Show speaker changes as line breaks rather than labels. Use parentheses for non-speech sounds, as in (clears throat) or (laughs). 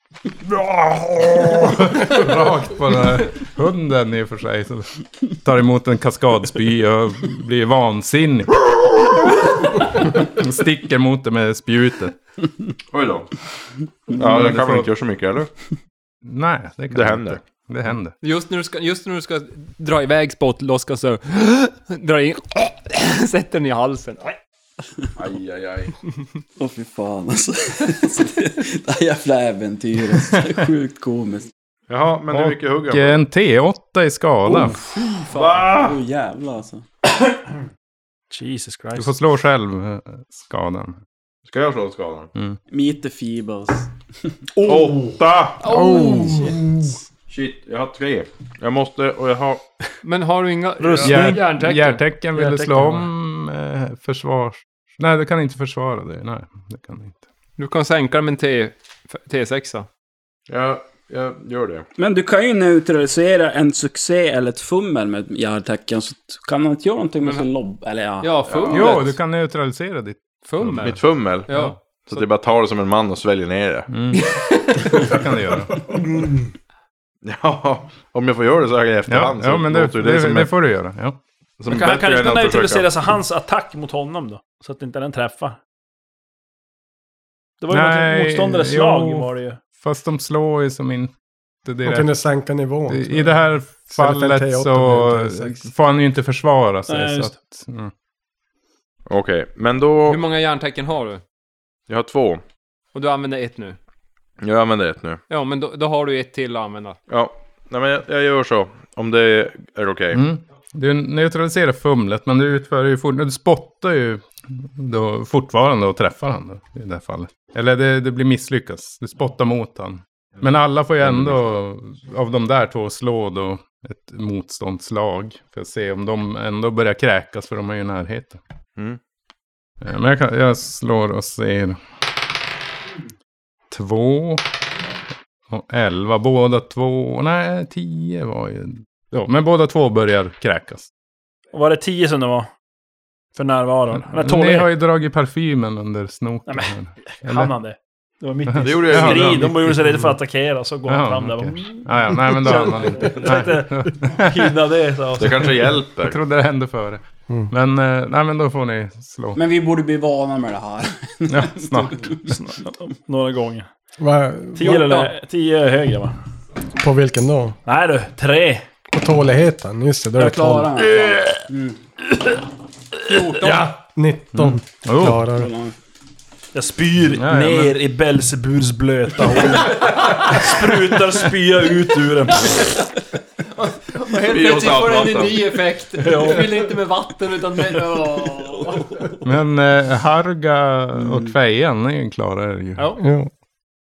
Rakt på den här hunden i och för sig. Så tar emot en kaskadspy och blir vansinnig. Sticker mot det med spjutet.
Oj då. Ja, den kan väl inte göra så mycket eller?
Nej, det kan
Det
jag
händer.
Inte. Det händer.
Just när du ska, just när du ska dra iväg spottloskan så... (gasps) Dra in... (clears throat) Sätter den i halsen.
Aj, aj, aj.
Åh fy fan alltså. Det här jävla äventyret. Det (laughs) är sjukt komiskt.
Jaha, men hur mycket hugger
Och
han?
en T8 i
Oh.
skada.
Åh jävlar alltså.
Jesus
Du
Christ.
får slå själv eh, skadan.
Ska jag slå skadan?
Meet the Feebles.
Åtta! Oh. Shit, jag har tre. Jag måste och jag har...
Men har du inga...
Rustning.
Järn-
Järntecken. Järntecken ville
Järntecken,
slå om eh, försvars... Nej, du kan inte försvara det. Nej, det kan du inte.
Du kan sänka den med en T, T6.
Jag, jag gör det.
Men du kan ju neutralisera en succé eller ett fummel med ett järntecken. Så kan man inte göra någonting med sin lobb? Eller ja.
Ja, fumlet.
Jo, du kan neutralisera ditt...
Fummel.
Mitt fummel.
Ja.
Så att jag bara tar det som en man och sväljer ner det.
Det kan du göra.
(laughs) Ja, om jag får göra det så här i
Ja,
efterhand
ja
så
men det,
låter
det,
det,
det,
som,
får du göra. Ja.
som
Kan, han kan
bättre
inte
än att
neutralisera
försöka.
så hans attack mot honom då? Så att inte den träffar. Det var ju
Nej,
något motståndares slag
jo.
var det ju.
Fast de slår ju som inte
Man
direkt.
kunde sänka nivån. tror
I
jag.
det här
för en
fallet
T8
så
blir det en T6.
får han ju inte försvara sig.
Nej,
så
just
att, mm.
Okej, men
Hur
då...
många järntecken har du?
Jag har två.
Och du använder ett nu.
Jag använder ett nu.
Ja, men då, då har du ett till att använda.
Ja, nej men jag, jag gör så. Om det är okej.
Mm. Du neutraliserar fumlet, men du utför ju fortfarande... Du spottar ju då fortfarande och träffar han då, i det här fallet. Eller det, det blir misslyckas. Du spottar mot han. Men alla får ju
Mm.
ändå av de där två slå då ett motståndslag. För att se om de ändå börjar kräkas, för de är ju i närheten.
Mm.
Eh, Men jag, kan, jag slår och ser. Två och elva. Båda två. Nej, tio var ju... Ja, men båda två börjar kräkas.
Och var det 10 som det var? För närvaron? Nej,
Ni har
12.
ju dragit parfymen under snoken.
Nej,
här.
Hann han det? Det var mitt i
Det gjorde jag ju.
strid. De gjorde sig redo för att attackera, så går han
Ja,
fram där. och
okej.
bara,
Ah, ja, nej men då hann han inte.
(laughs) Jag tänkte hinna det. Så.
Det kanske
Jag
hjälper.
trodde det hände före. Men, eh, nej men då får ni
(laughs)
slå.
Men vi borde bli vana med det här.
Ja, snart.
Några gånger.
Vad-
10 eller 10 högre va?
På vilken då?
Nej du, tre.
På tåligheten, just det. Då är det
Jag
klarar.
klarar
Eh,
mig.
19
Mm. Oh.
klarar du.
Mm.
Jag spyr
Ja, ja,
ner i Belzeburs blöta hål. Sprutar spya ut ur den.
Och helt
Vi måste
plötsligt får den en
avprata.
ny effekt. Du fyller inte med vatten utan med... Åh.
Men eh, Harga och Fejan är ju klara är det ju.
Ja.
Jo.